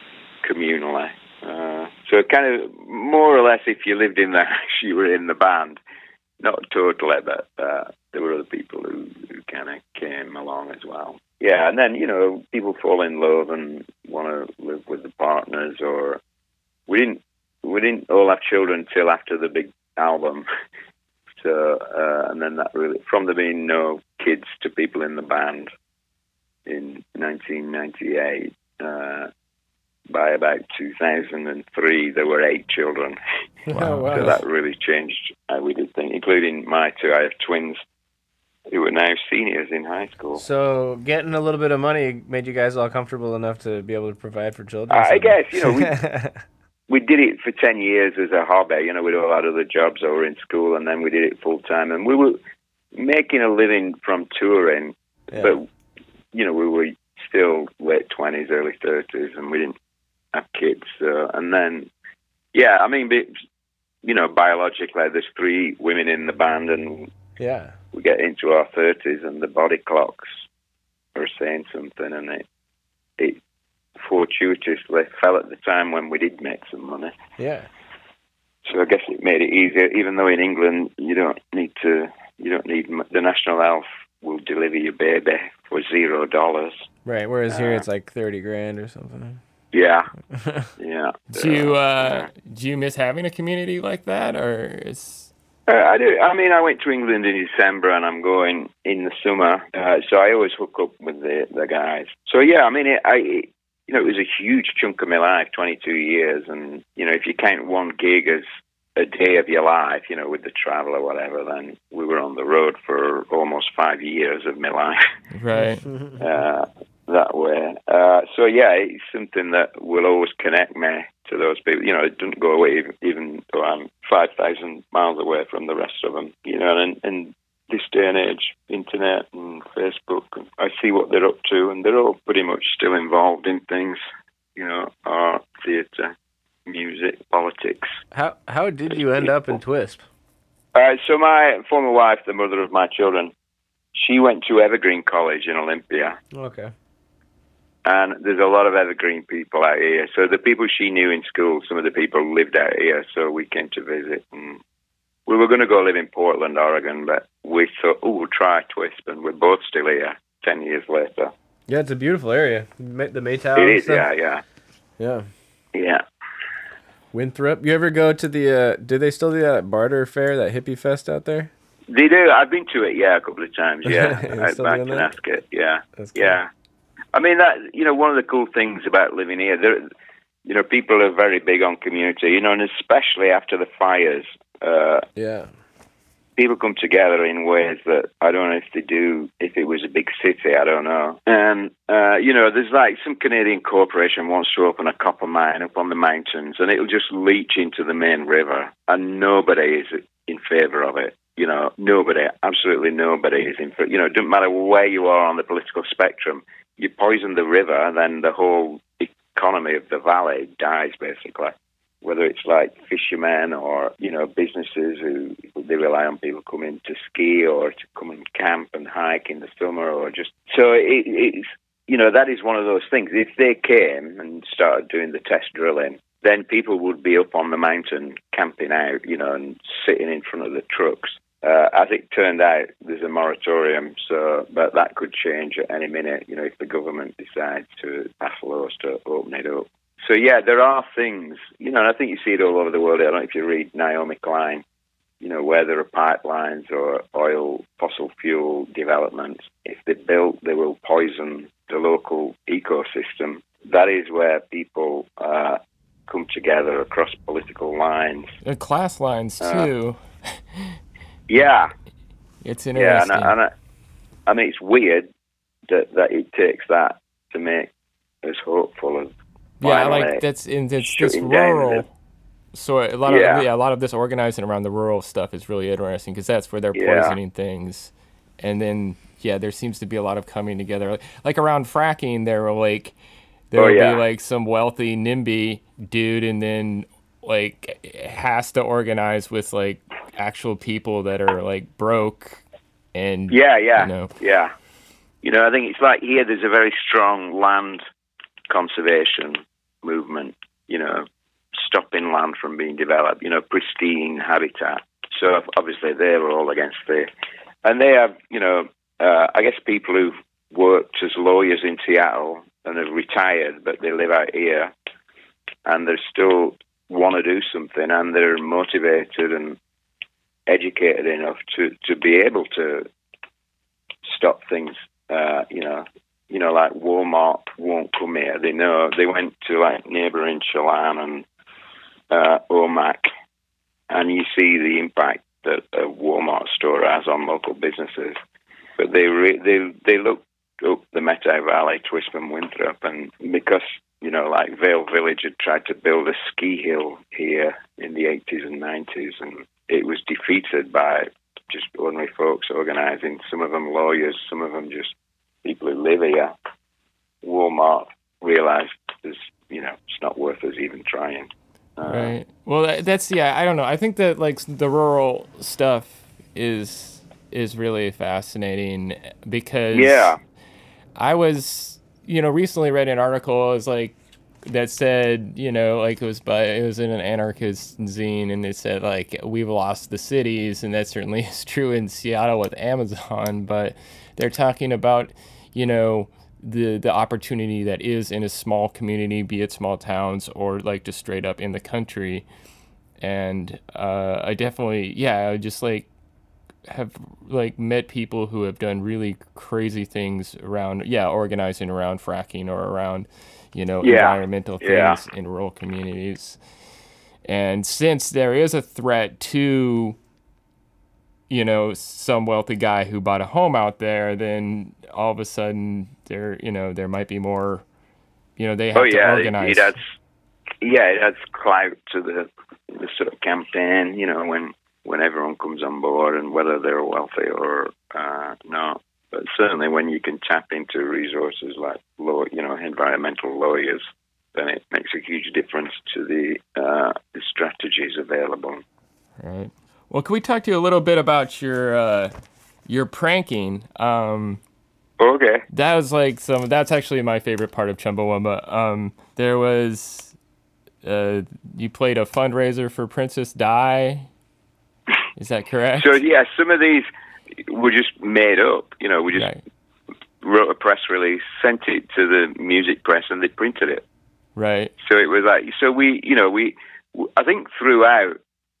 communally. Uh, so kind of more or less, if you lived in the house, you were in the band. Not totally, but uh, there were other people who, who kind of came along as well. Yeah, and then you know people fall in love and want to live with the partners, or we didn't we didn't all have children till after the big album. So, uh, and then that really, from there being no kids to people in the band in 1998, uh, by about 2003, there were eight children. Oh, So that really changed how we did things, including my two. I have twins who are now seniors in high school. So getting a little bit of money made you guys all comfortable enough to be able to provide for children. I guess, you know, we we did it for 10 years as a hobby. You know, we'd all had other jobs or in school, and then we did it full time. And we were making a living from touring, Yeah. but, you know, we were still late 20s, early 30s, and we didn't have kids. So, and then, yeah, I mean, you know, biologically, there's three women in the band, and yeah. We get into our 30s, and the body clocks are saying something, and it, it fortuitously fell at the time when we did make some money. Yeah. So I guess it made it easier, even though in England you don't need to, you don't need the National Health will deliver your baby for zero dollars. Right. Whereas here Uh, it's like thirty grand or something. Yeah, yeah. Do you uh, yeah. do you miss having a community like that, or is Uh, I do. I mean, I went to England in December, and I'm going in the summer. Uh, so I always hook up with the the guys. So yeah, I mean, it, I it, you know it was a huge chunk of my life, 22 years, and you know if you count one gig as a day of your life, you know, with the travel or whatever, then we were on the road for almost five years of my life right? uh, that way. Uh, so yeah, it's something that will always connect me to those people. You know, it doesn't go away even, even though I'm five thousand miles away from the rest of them. You know, and and this day and age, internet and Facebook, and I see what they're up to, and they're all pretty much still involved in things. You know, art, theatre, music, politics. How how did you end up in Twisp? Uh, so my former wife, the mother of my children, she went to Evergreen College in Olympia. Okay. And there's a lot of evergreen people out here. So the people she knew in school, some of the people lived out here, so we came to visit. And we were going to go live in Portland, Oregon, but we thought, oh, we'll try Twisp, and we're both still here ten years later. Yeah, it's a beautiful area. The Maytown. it is, yeah, yeah, Yeah. yeah. Winthrop. You ever go to the? uh Do they still do that barter fair, that hippie fest out there? They do. I've been to it, yeah, a couple of times, yeah, You're out still back in? Ascot, yeah. Cool. Yeah. I mean that you know one of the cool things about living here there you know people are very big on community you know and especially after the fires uh Yeah. people come together in ways that I don't know if they do if it was a big city I don't know and uh you know there's like some Canadian corporation wants to open a copper mine up on the mountains and it'll just leach into the main river and nobody is in favor of it you know nobody absolutely nobody is in you know it doesn't matter where you are on the political spectrum you poison the river, then the whole economy of the valley dies basically. Whether it's like fishermen or you know businesses who they rely on people coming to ski or to come and camp and hike in the summer or just so it, it's you know that is one of those things. If they came and started doing the test drilling, then people would be up on the mountain camping out, you know, and sitting in front of the trucks. Uh, as it turned out, there's a moratorium, so but that could change at any minute. You know, if the government decides to pass laws to open it up. So yeah, there are things. You know, and I think you see it all over the world. I don't know if you read Naomi Klein. You know, where there are pipelines or oil, fossil fuel developments, if they're built, they will poison the local ecosystem. That is where people uh, come together across political lines. The class lines Uh, too. Yeah, it's yeah, interesting. and, I, and I, I mean it's weird that that it takes that to make us hopeful of yeah, like that's in this this rural. So a lot Yeah. of yeah, a lot of this organizing around the rural stuff is really interesting because that's where they're Yeah. poisoning things, and then yeah, there seems to be a lot of coming together. Like, like around fracking, there were like there Oh, will yeah. be like some wealthy NIMBY dude, and then like has to organize with like actual people that are like broke, and Yeah, yeah, you know. yeah. You know, I think it's like here. There's a very strong land conservation movement. You know, stopping land from being developed. You know, pristine habitat. So obviously they were all against it, and they have. You know, uh, I guess people who've worked as lawyers in Seattle and have retired, but they live out here, and they're still want to do something, and they're motivated and educated enough to to be able to stop things. Uh, you know, you know, like Walmart won't come here. They know they went to like neighbouring Chelan and uh, Omak, and you see the impact that a Walmart store has on local businesses. But they re- they they look up the Methow Valley, and Winthrop, and because you know, like Vale Village had tried to build a ski hill here in the 80s and 90s, and it was defeated by just ordinary folks organising. Some of them lawyers, some of them just people who live here. Walmart realised there's, you know, it's not worth us even trying. Uh, Right. Well, that, that's yeah. I don't know. I think that like the rural stuff is is really fascinating because Yeah. I was you know recently read an article. It was like that said you know like it was by it was in an anarchist zine and it said like we've lost the cities and that certainly is true in Seattle with Amazon, but they're talking about you know the the opportunity that is in a small community, be it small towns or like just straight up in the country. And uh, I definitely, yeah, I just like have like met people who have done really crazy things around, yeah, organizing around fracking or around, you know, Yeah. environmental things Yeah. in rural communities. And since there is a threat to you know, some wealthy guy who bought a home out there, then all of a sudden there, you know, there might be more, you know, they have Oh to yeah, it, organize. it adds. Yeah, it adds clout to the the sort of campaign. You know, when when everyone comes on board, and whether they're wealthy or uh, not. But certainly, when you can tap into resources like law, you know, environmental lawyers, then it makes a huge difference to the uh, the strategies available. Right. Well, can we talk to you a little bit about your uh, your pranking? Um, Okay. that was like some. That's actually my favorite part of Chumbawamba. Um, there was, uh, you played a fundraiser for Princess Di. Is that correct? So yeah, some of these were just made up. You know, we just Right. wrote a press release, sent it to the music press, and they printed it. Right. So it was like, so we, you know, we, I think throughout,